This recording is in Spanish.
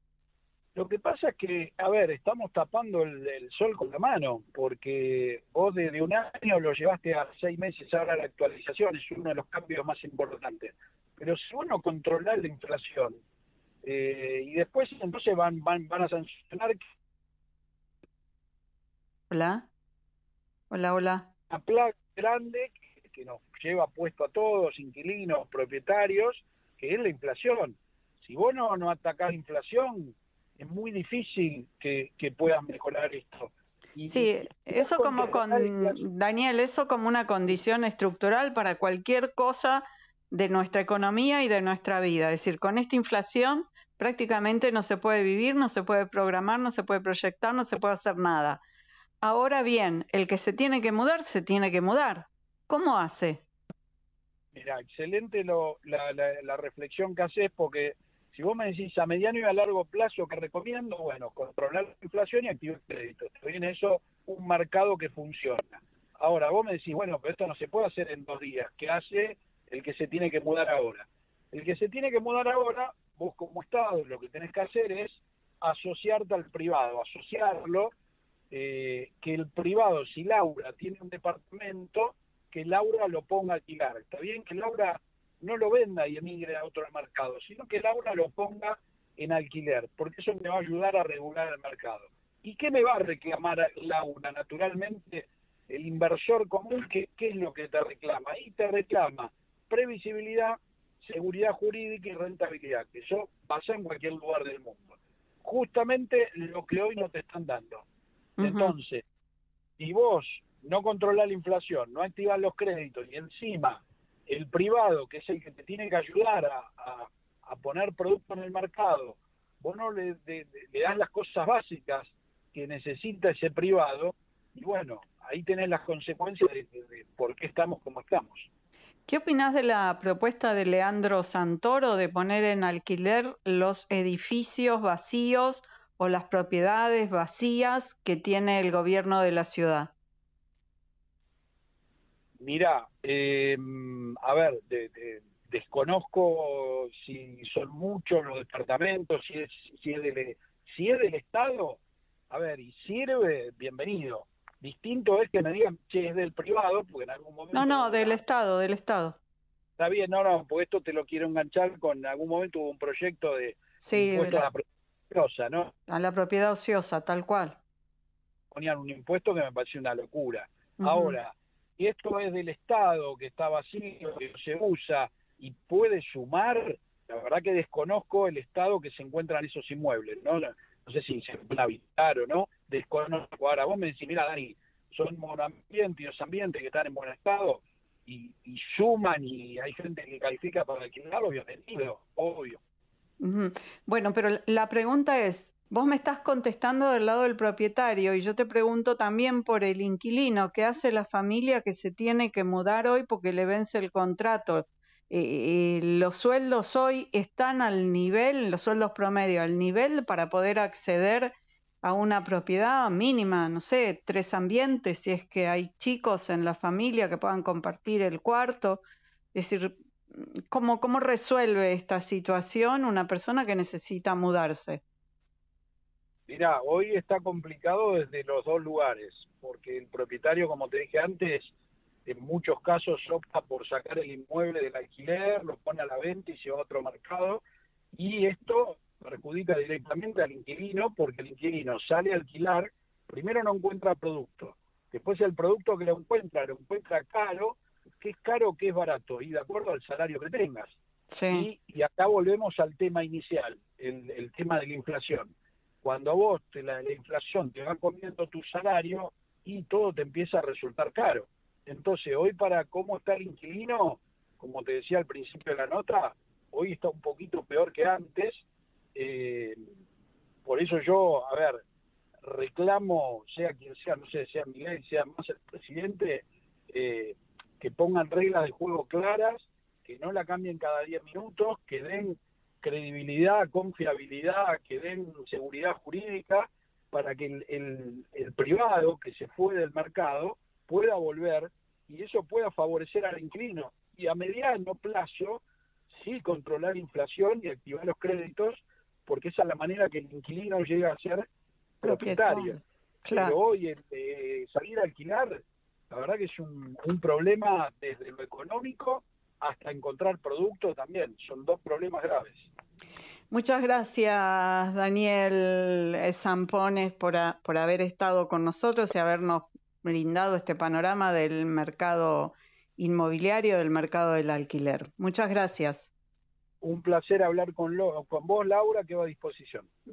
Lo que pasa es que, a ver, estamos tapando el, sol con la mano, porque vos desde un año lo llevaste a seis meses, ahora la actualización es uno de los cambios más importantes. Pero si uno controla la inflación eh, y después entonces van, van, van a sancionar. Hola. Hola, hola. Una plaga grande que, nos lleva puesto a todos, inquilinos, propietarios, que es la inflación. Si vos no, no atacás la inflación, es muy difícil que, que puedas mejorar esto. sí, eso como con Daniel, eso como una condición estructural para cualquier cosa de nuestra economía y de nuestra vida. Es decir, con esta inflación prácticamente no se puede vivir, no se puede programar, no se puede proyectar, no se puede hacer nada. Ahora bien, el que se tiene que mudar, se tiene que mudar. ¿Cómo hace? Mira, excelente la, reflexión que haces porque si vos me decís a mediano y a largo plazo que recomiendo, bueno, controlar la inflación y activar el crédito. Eso, un mercado que funciona. Ahora, vos me decís, bueno, pero esto no se puede hacer en dos días. ¿Qué hace el que se tiene que mudar ahora? El que se tiene que mudar ahora, vos como Estado, lo que tenés que hacer es asociarte al privado, asociarlo, eh, que el privado, si Laura tiene un departamento, que Laura lo ponga a alquilar. Está bien que Laura no lo venda y emigre a otro mercado, sino que Laura lo ponga en alquiler, porque eso me va a ayudar a regular el mercado. ¿Y qué me va a reclamar Laura? Naturalmente, el inversor común, ¿qué, es lo que te reclama? Y te reclama previsibilidad, seguridad jurídica y rentabilidad, que eso pasa en cualquier lugar del mundo. Justamente lo que hoy no te están dando. Entonces, si vos no controlas la inflación, no activas los créditos y encima el privado, que es el que te tiene que ayudar a, poner producto en el mercado, vos no le, le das las cosas básicas que necesita ese privado, y bueno, ahí tenés las consecuencias de, de por qué estamos como estamos. ¿Qué opinas de la propuesta de Leandro Santoro de poner en alquiler los edificios vacíos o las propiedades vacías que tiene el gobierno de la ciudad? Mira, em, a ver, desconozco si son muchos los departamentos, si es, si es del, si es del Estado, a ver, y sirve, bienvenido. Distinto es que me digan, che, es del privado, porque en algún momento... No, no, del Estado, del Estado. Está bien, no, no, porque esto te lo quiero enganchar con, en algún momento hubo un proyecto de... Sí, impuesto a la propiedad ociosa, ¿no? A la propiedad ociosa, tal cual. Ponían un impuesto que me pareció una locura. Ahora, y esto es del Estado, que está vacío, que se usa y puede sumar, la verdad que desconozco el estado que se encuentran esos inmuebles, ¿no? No sé si se pueden habitar o no, desconozco. Ahora vos me decís, mira Dani, son monoambientes y los ambientes que están en buen estado y, suman y hay gente que califica para alquilarlo, bienvenido, obvio. Bueno, pero la pregunta es, Vos me estás contestando del lado del propietario y yo te pregunto también por el inquilino, ¿qué hace la familia que se tiene que mudar hoy porque le vence el contrato? Eh, eh, los sueldos hoy están al nivel, los sueldos promedio, al nivel para poder acceder a una propiedad mínima, no sé, tres ambientes, si es que hay chicos en la familia que puedan compartir el cuarto. Es decir, ¿cómo, cómo resuelve esta situación una persona que necesita mudarse? Mira, hoy está complicado desde los dos lugares, porque el propietario, como te dije antes, en muchos casos opta por sacar el inmueble del alquiler, lo pone a la venta y se va a otro mercado, y esto perjudica directamente al inquilino, porque el inquilino sale a alquilar, primero no encuentra producto, después el producto que lo encuentra, lo encuentra caro, que es caro, que es barato, y de acuerdo al salario que tengas. Sí. Y, acá volvemos al tema inicial, el tema de la inflación cuando vos te la, inflación te va comiendo tu salario y todo te empieza a resultar caro. Entonces, hoy para cómo está el inquilino, como te decía al principio de la nota, hoy está un poquito peor que antes. Eh, por eso yo, a ver, reclamo, sea quien sea, no sé, sea Miguel, sea más el presidente, eh, que pongan reglas de juego claras, que no la cambien cada 10 minutos, que den credibilidad, confiabilidad, que den seguridad jurídica para que el, el, privado que se fue del mercado pueda volver y eso pueda favorecer al inquilino. Y a mediano plazo, sí, controlar inflación y activar los créditos, porque esa es la manera que el inquilino llega a ser propietario. Pero hoy salir a alquilar, la verdad que es un, un problema desde lo económico hasta encontrar producto también. Son dos problemas graves. Muchas gracias, Daniel Zampones, por, por haber estado con nosotros y habernos brindado este panorama del mercado inmobiliario, del mercado del alquiler. Muchas gracias. Un placer hablar con, con vos, Laura, que va a disposición.